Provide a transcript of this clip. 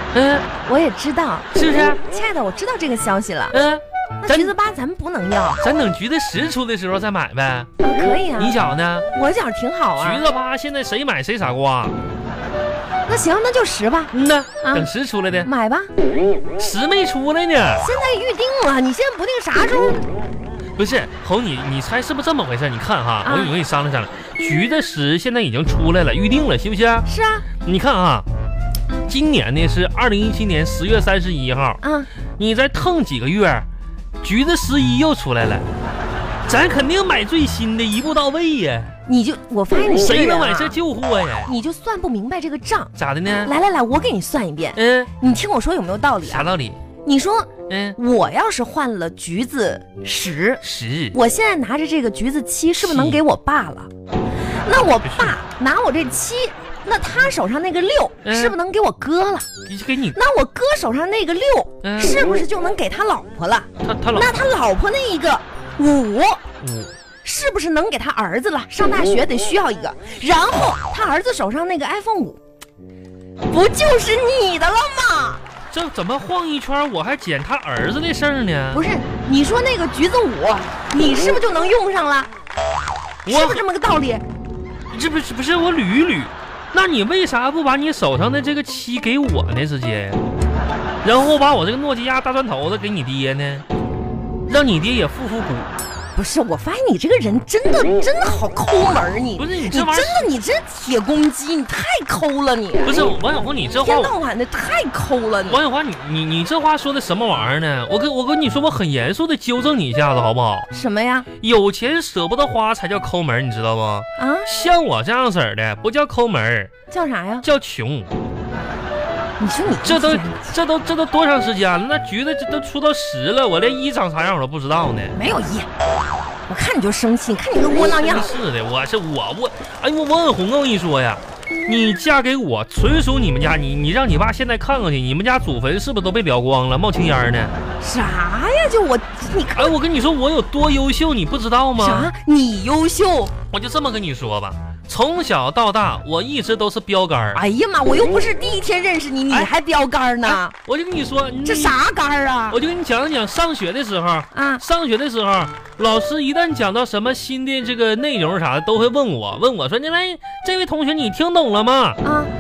嗯，我也知道，是不是？亲爱的，我知道这个消息了。嗯，那咱橘子八咱们不能要，啊咱等橘子十出的时候再买呗。可以啊，哦你觉呢？我觉得挺好啊橘。子吧，现在谁买谁傻瓜。那行，那就十吧，嗯呐，啊等十出来的，买吧。十没出来呢。现在预定了，你现在不定啥时候嗯不是红，你你猜是不是这么回事？你看哈，啊我我给你商量商量，橘子十现在已经出来了，预定了，信不信？是啊你看啊，今年呢是二零一七年十月三十一号，啊，你再腾几个月，橘子十一又出来了，咱肯定买最新的，一步到位呀。你就我发现你这谁个能人往啊这，救货呀？你就算不明白这个账。咋的呢？来来来，我给你算一遍，嗯，你听我说有没有道理啥啊？道理？你说嗯，我要是换了橘子十，十我现在拿着这个橘子七，是不是能七给我爸了？那我爸拿我这七，那他手上那个六，嗯是不是能给我哥了？就给你那我哥手上那个六，嗯是不是就能给他老婆了？他他老那他老婆那一个五，五是不是能给他儿子了？上大学得需要一个，然后他儿子手上那个 iPhone 五，不就是你的了吗？这怎么晃一圈，我还捡他儿子的事儿呢？不是，你说那个橘子五，你是不是就能用上了？是不是我这么个道理？这不是不是我捋一捋，那你为啥不把你手上的这个漆给我呢？直接，然后把我这个诺基亚大砖头子给你爹呢，让你爹也复复古。不是，我发现你这个人真的真的好抠门儿，你不是你你这真玩意儿的你这铁公鸡，你太抠了你，不是王小红，你这一话哎天我到晚的太抠了你。王小花，你你你这话说的什么玩意儿呢？我跟我跟你说，我很严肃的纠正你一下子好不好？什么呀？有钱舍不得花才叫抠门儿，你知道吗？啊，像我这样式儿的不叫抠门儿，叫啥呀？叫穷。你说你这都一天这都这都多长时间了？那橘子这都出到十了，我连一长啥样我都不知道呢。没有一，我看你就生气，你看你个窝囊样真。是的，我是我我，哎我王永红，我跟你说呀，你嫁给我纯属你们家，你你让你爸现在看看去，你们家祖坟是不是都被燎光了，冒青烟儿呢？啥呀？就我，你看哎，我跟你说我有多优秀，你不知道吗？啥？你优秀？我就这么跟你说吧，从小到大我一直都是标杆儿。哎呀妈，我又不是第一天认识你，你哎还标杆儿呢？我就跟你说，你这？啥杆儿啊？我就跟你讲一讲上学的时候，啊，上学的时候，老师一旦讲到什么新的这个内容啥的，都会问我，问我说：“你来，这位同学，你听懂了吗啊？”